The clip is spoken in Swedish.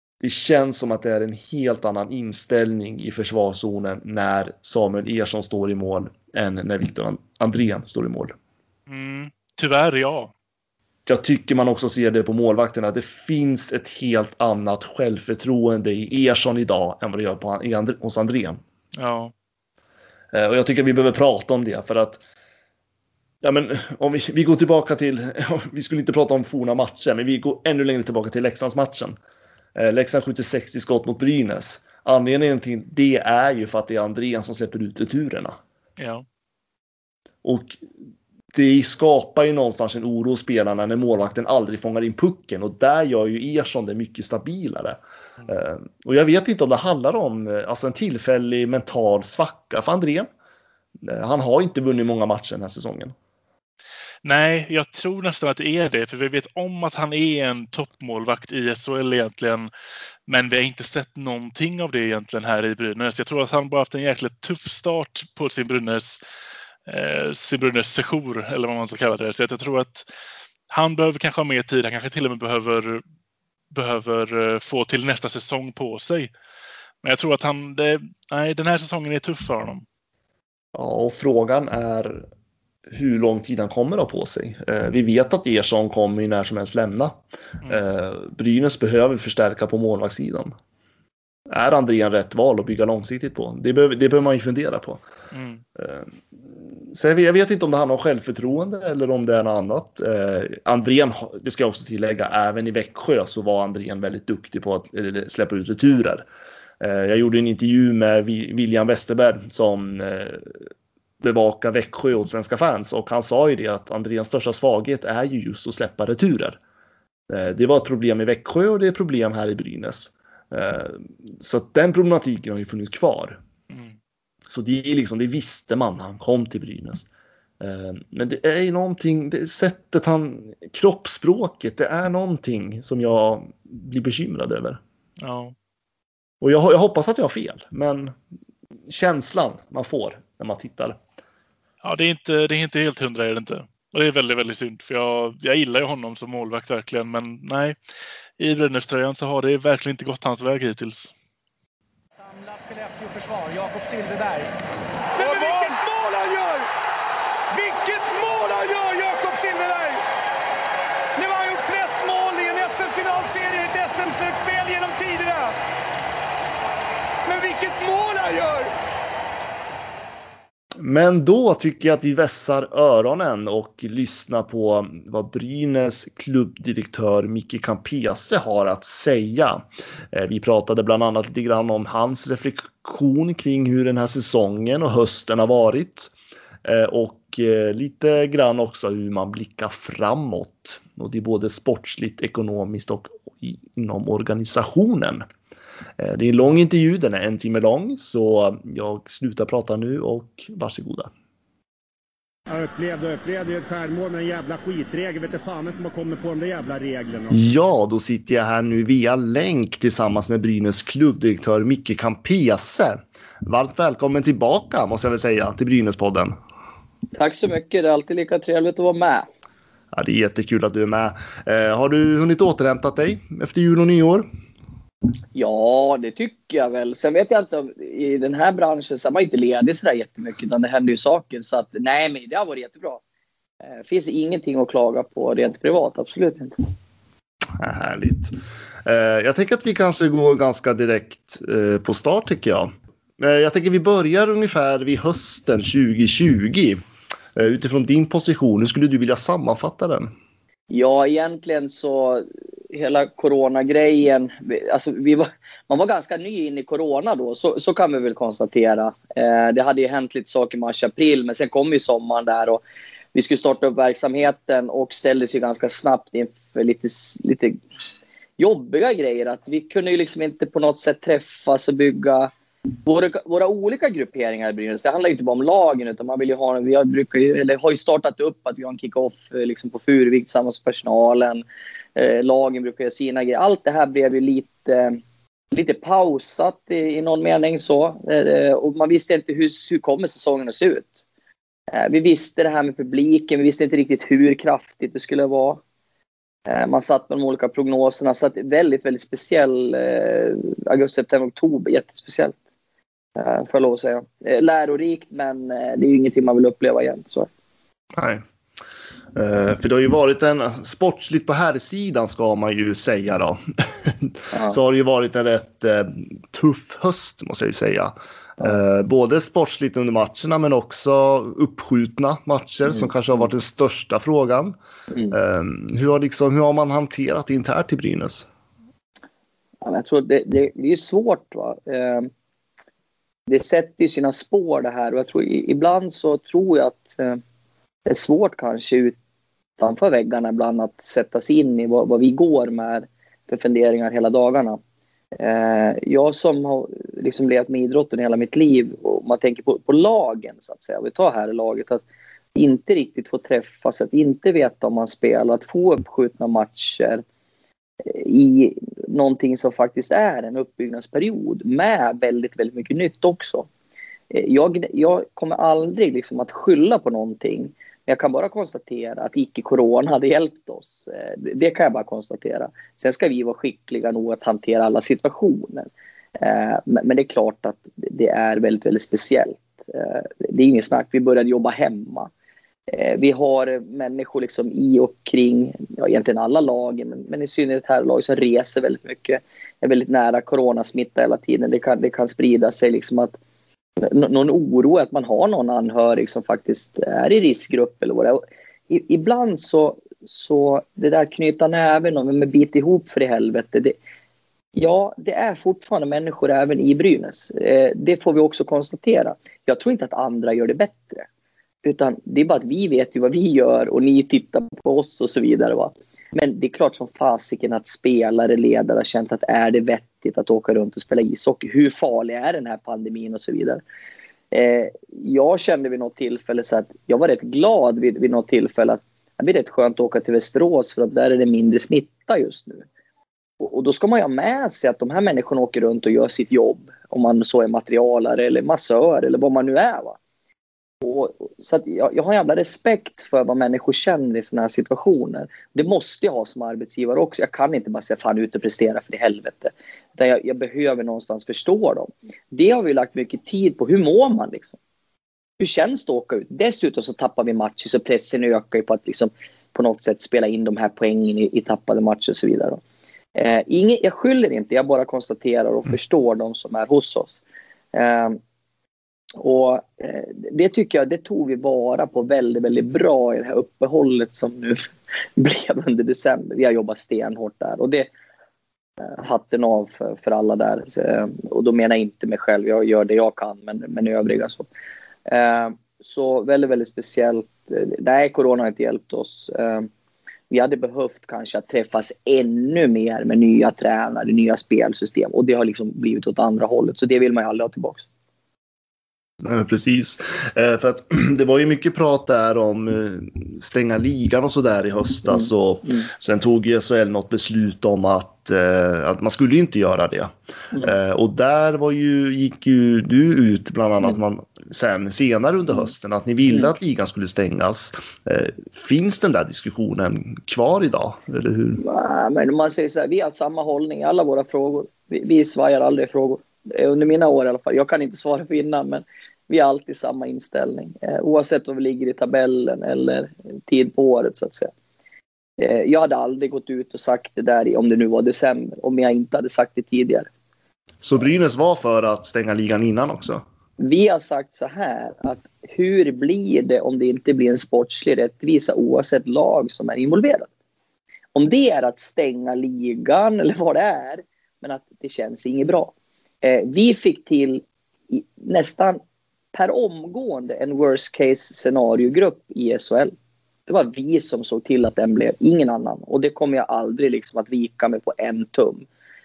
det känns som att det är en helt annan inställning i försvarszonen när Samuel Ersson står i mål än när Viktor Andrén står i mål. Mm, tyvärr ja. Jag tycker man också ser det på målvakterna. Det finns ett helt annat självförtroende i Ersson idag än vad det gör på, hos Andrén. Ja. Eh, och jag tycker vi behöver prata om det för att Ja, men om vi, vi går tillbaka till, vi skulle inte prata om forna matcher, men vi går ännu längre tillbaka till Leksandsmatchen. Eh, Leksand skjuter 60 skott mot Brynäs. Anledningen till det är ju för att det är Andrén som släpper ut returerna. Ja. Och det skapar ju någonstans en oro hos spelarna när målvakten aldrig fångar in pucken och där gör ju Ersson det mycket stabilare. Mm. Uh, och jag vet inte om det handlar om uh, alltså en tillfällig mental svacka för Andrén. Uh, han har inte vunnit många matcher den här säsongen. Nej, jag tror nästan att det är det, för vi vet om att han är en toppmålvakt i SHL egentligen. Men vi har inte sett någonting av det egentligen här i Brynäs. Jag tror att han bara haft en jäkligt tuff start på sin Brynäs, eh, sin Brynäs sejour, eller vad man ska kalla det. Så jag tror att han behöver kanske ha mer tid. Han kanske till och med behöver, behöver eh, få till nästa säsong på sig. Men jag tror att han, det, nej, den här säsongen är tuff för honom. Ja, och frågan är hur lång tid han kommer att ha på sig. Eh, vi vet att Ersson kommer ju när som helst lämna. Mm. Eh, Brynäs behöver förstärka på målvaktssidan. Är Andrén rätt val att bygga långsiktigt på? Det behöver, det behöver man ju fundera på. Mm. Eh, så jag vet, inte om det handlar om självförtroende eller om det är något annat. Eh, Andrén, det ska jag också tillägga, även i Växjö så var Andrén väldigt duktig på att släppa ut returer. Eh, jag gjorde en intervju med William Westerberg som bevakar Växjö åt svenska fans och han sa ju det att Andréns största svaghet är ju just att släppa returer. Det var ett problem i Växjö och det är problem här i Brynäs. Så den problematiken har ju funnits kvar. Mm. Så det, är liksom, det visste man när han kom till Brynäs. Men det är ju någonting, det sättet han, kroppsspråket, det är någonting som jag blir bekymrad över. Ja. Och jag, jag hoppas att jag har fel, men känslan man får när man tittar. Ja, det är inte, det är inte helt hundra är det inte. Och det är väldigt, väldigt synd för jag, jag gillar ju honom som målvakt verkligen. Men nej, i Brynäs-tröjan så har det verkligen inte gått hans väg hittills. Samlat Skellefteå-försvar, Jakob Silfverberg. Men, men vilket mål han gör! Vilket mål han gör, Jakob Silfverberg! Nu har han gjort flest mål i en SM-finalserie, i ett SM-slutspel genom tiderna. Men vilket mål han gör! Men då tycker jag att vi vässar öronen och lyssnar på vad Brynäs klubbdirektör Micke Campese har att säga. Eh, vi pratade bland annat lite grann om hans reflektion kring hur den här säsongen och hösten har varit. Eh, och eh, lite grann också hur man blickar framåt. Och det är både sportsligt, ekonomiskt och inom organisationen. Eh, det är en lång intervju, den är en timme lång, så jag slutar prata nu och varsågoda. Jag upplevde, upplevde ett skärmål med en jävla skitregel. Vet du fan som har kommit på de där jävla reglerna. Ja, då sitter jag här nu via länk tillsammans med Brynäs klubbdirektör Micke Campese. Varmt välkommen tillbaka måste jag väl säga till Brynäspodden. Tack så mycket. Det är alltid lika trevligt att vara med. Ja, det är jättekul att du är med. Eh, har du hunnit återhämta dig efter jul och nyår? Ja, det tycker jag väl. Sen vet jag inte i den här branschen så är man inte ledig så där jättemycket utan det händer ju saker. Så att nej, men det har varit jättebra. Det eh, finns ingenting att klaga på rent privat, absolut inte. Härligt. Eh, jag tänker att vi kanske går ganska direkt eh, på start tycker jag. Jag tänker vi börjar ungefär vid hösten 2020. Utifrån din position, hur skulle du vilja sammanfatta den? Ja, egentligen så hela coronagrejen. Alltså vi var, man var ganska ny in i corona då, så, så kan vi väl konstatera. Eh, det hade ju hänt lite saker i mars-april, men sen kom ju sommaren där och vi skulle starta upp verksamheten och ställdes ju ganska snabbt inför lite, lite jobbiga grejer. Att vi kunde ju liksom inte på något sätt träffas och bygga våra, våra olika grupperingar i Brynäs. Det handlar ju inte bara om lagen, utan man vill ju ha, vi har, brukar ju, eller har ju startat upp att vi har en kick-off eh, liksom på Furuvik tillsammans med personalen. Eh, lagen brukar göra sina grejer. Allt det här blev ju lite, lite pausat i, i någon mening så. Eh, eh, och man visste inte hur, hur kommer säsongen att se ut. Eh, vi visste det här med publiken, vi visste inte riktigt hur kraftigt det skulle vara. Eh, man satt med de olika prognoserna, så att väldigt, väldigt speciell eh, augusti, september, oktober. Jättespeciellt. Eh, får jag lov att säga. Eh, lärorikt, men det är ju ingenting man vill uppleva igen. Så. Nej. För det har ju varit en, sportsligt på här sidan ska man ju säga då. Ja. så har det ju varit en rätt tuff höst måste jag ju säga. Uh, både sportsligt under matcherna men också uppskjutna matcher mm. som kanske har varit den största frågan. Mm. hur, har liksom, hur har man hanterat internt i Brynäs? Ja, jag tror det, det, det är svårt. Va? Det sätter sina spår det här. Och jag tror ibland så tror jag att eh, det är svårt kanske utanför väggarna ibland att sätta sig in i vad, vad vi går med för funderingar hela dagarna. Eh, jag som har liksom levt med idrotten hela mitt liv och man tänker på, på lagen så att säga, vi tar här laget, att inte riktigt få träffas, att inte veta om man spelar, att få uppskjutna matcher i någonting som faktiskt är en uppbyggnadsperiod med väldigt, väldigt mycket nytt också. Eh, jag, jag kommer aldrig liksom att skylla på någonting jag kan bara konstatera att icke-corona hade hjälpt oss. Eh, det kan jag bara konstatera. Sen ska vi vara skickliga nog att hantera alla situationer. Eh, men det är klart att det är väldigt, väldigt speciellt. Det är inget snack. Vi började jobba hemma. Eh, vi har människor liksom i och kring, ja, egentligen alla lag, men, men i synnerhet här lag som reser väldigt mycket. Är väldigt nära coronasmitta hela tiden. Det kan, det kan sprida sig liksom att någon oro att man har någon anhörig som faktiskt är i riskgrupp eller vad det är. I, ibland så, så det där knyta näven och bit ihop för i helvete. Det, ja, det är fortfarande människor även i Brynäs. Eh, det får vi också konstatera. Jag tror inte att andra gör det bättre. Utan det är bara att vi vet ju vad vi gör och ni tittar på oss och så vidare. Va? Men det är klart som fasiken att spelare, ledare har känt att är det vettigt att åka runt och spela ishockey? Hur farlig är den här pandemin och så vidare? Eh, jag kände vid något tillfälle så att jag var rätt glad vid, vid något tillfälle att det blir rätt skönt att åka till Västerås för att där är det mindre smitta just nu. Och, och då ska man ju ha med sig att de här människorna åker runt och gör sitt jobb. Om man så är materialare eller massör eller vad man nu är. Va? Och, så jag, jag, har jävla respekt för vad människor känner i sådana här situationer. Det måste jag ha som arbetsgivare också. Jag kan inte bara säga fan ut och prestera för i helvete. Utan jag, jag, behöver någonstans förstå dem. Det har vi lagt mycket tid på. Hur mår man liksom? Hur känns det att åka ut? Dessutom så tappar vi matcher så pressen ökar ju på att liksom på något sätt spela in de här poängen i, i tappade matcher och så vidare. Eh, inget, jag skyller inte, jag bara konstaterar och mm. förstår de som är hos oss. Eh, och eh, det tycker jag, det tog vi vara på väldigt, väldigt bra i det här uppehållet som nu blev under december. Vi har jobbat stenhårt där och det eh, hatten av för, för alla där. Så, eh, och då menar jag inte mig själv, jag gör det jag kan, men, men övriga så. Eh, så väldigt, väldigt speciellt. Nej, corona har inte hjälpt oss. Vi hade behövt kanske att träffas ännu mer med nya tränare, nya spelsystem och det har liksom blivit åt andra hållet. Så det vill man ju aldrig ha tillbaka. Precis, eh, för att det var ju mycket prat där om eh, stänga ligan och så där i höstas mm. och mm. sen tog SHL något beslut om att, eh, att man skulle inte göra det. Mm. Och där var ju, gick ju du ut bland annat mm. man, sen senare under mm. hösten att ni ville mm. att ligan skulle stängas. Finns den där diskussionen kvar idag? Eller hur? Nej, men man säger så här, vi har samma hållning i alla våra frågor. Vi, vi svajar aldrig i frågor under mina år i alla fall. Jag kan inte svara för innan, men vi har alltid samma inställning. Eh, oavsett om vi ligger i tabellen eller tid på året så att säga. Eh, jag hade aldrig gått ut och sagt det där om det nu var december, om jag inte hade sagt det tidigare. Så Brynäs var för att stänga ligan innan också? Vi har sagt så här att hur blir det om det inte blir en sportslig rättvisa oavsett lag som är involverad? Om det är att stänga ligan eller vad det är, men att det känns inget bra. Eh, vi fick till nästan per omgående en worst case scenariogrupp i SHL. Det var vi som såg till att den blev, ingen annan. Och det kommer jag aldrig liksom att vika mig på en tum.